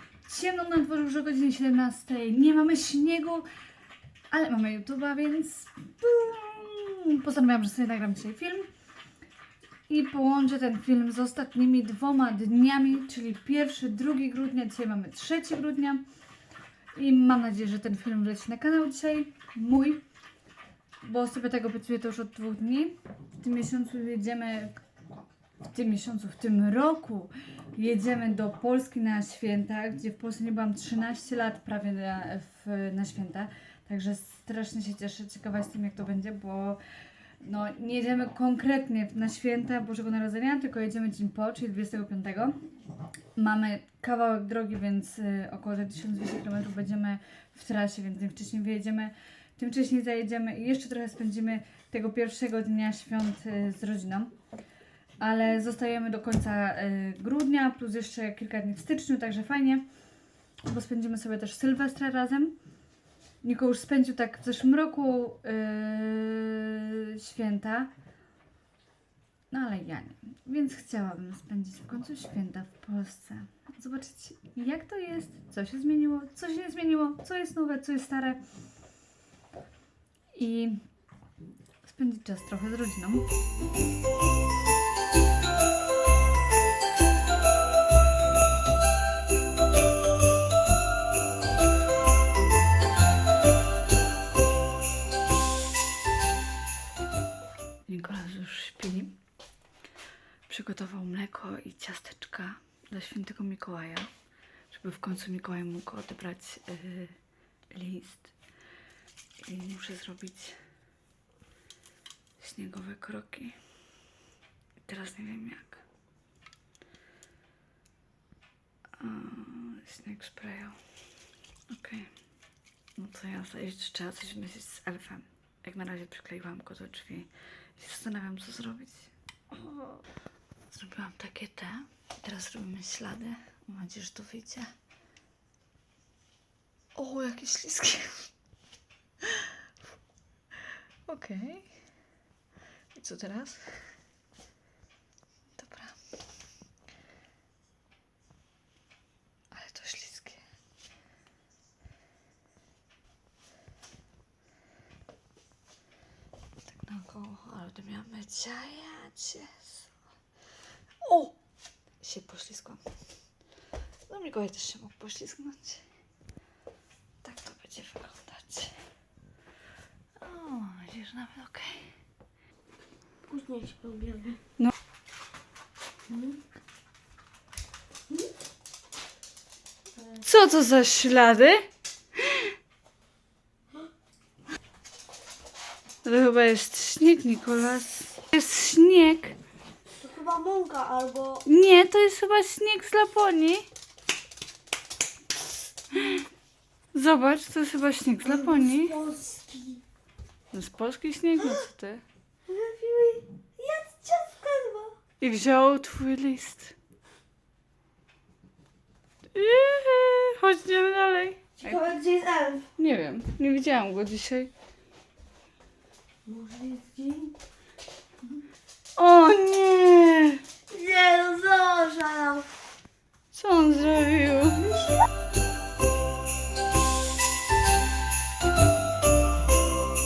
ciemno na dworze już o godzinie 17, nie mamy śniegu, ale mamy YouTube'a, więc postanowiłam, że sobie nagram dzisiaj film i połączę ten film z ostatnimi dwoma dniami, czyli 1, 2 grudnia, dzisiaj mamy 3 grudnia i mam nadzieję, że ten film wleci na kanał dzisiaj, mój, bo sobie tego obiecuję to już od dwóch dni. W tym miesiącu jedziemy, w tym miesiącu, w tym roku jedziemy do Polski na święta, gdzie w Polsce nie byłam 13 lat prawie na, w, na święta, także strasznie się cieszę, ciekawa jestem jak to będzie, bo no, nie jedziemy konkretnie na święta Bożego Narodzenia, tylko jedziemy dzień po, czyli 25. Mamy kawałek drogi, więc y, około te 1200 km będziemy w trasie, więc im wcześniej wyjedziemy, tym wcześniej zajedziemy i jeszcze trochę spędzimy tego pierwszego dnia świąt y, z rodziną. Ale zostajemy do końca y, grudnia, plus jeszcze kilka dni w styczniu, także fajnie, bo spędzimy sobie też Sylwestra razem. Niko już spędził tak w zeszłym roku yy, święta. No ale ja nie. Więc chciałabym spędzić w końcu święta w Polsce. Zobaczyć jak to jest, co się zmieniło, co się nie zmieniło, co jest nowe, co jest stare. I spędzić czas trochę z rodziną. I ciasteczka dla świętego Mikołaja, żeby w końcu Mikołaj mógł odebrać y, list. I muszę zrobić śniegowe kroki. I teraz nie wiem jak. A, śnieg sprayał. Okej. No to ja zajść, trzeba coś wymyślić z elfem. Jak na razie przykleiłam go do drzwi i się zastanawiam, co zrobić. O, zrobiłam takie te. Teraz robimy ślady. Mam nadzieję, że to wyjdzie. O, jakie śliskie. Okej. I co teraz? Dobra. Ale to śliskie. Tak naokoło, ale to miała być, a ja cię... O! Się poślizgłam. No Mikołaj też się mógł poślizgnąć. Tak to będzie wyglądać. O, widzisz, nawet okej. Później się pobierzemy. No. Co to za ślady? To chyba jest śnieg, Nikolas. Jest śnieg. Albo... Nie, to jest chyba śnieg z Laponii. Zobacz, to jest chyba śnieg z Laponii. Polski. To jest polski śnieg, no co ty? Lepiej jest ciastka chyba. I wziął twój list. Jeee, Chodźmy dalej. Ciekawe gdzie jest elf. Nie wiem, nie widziałam go dzisiaj. Może jest dzień? O nie! Nie no zaszalał. Co on zrobił?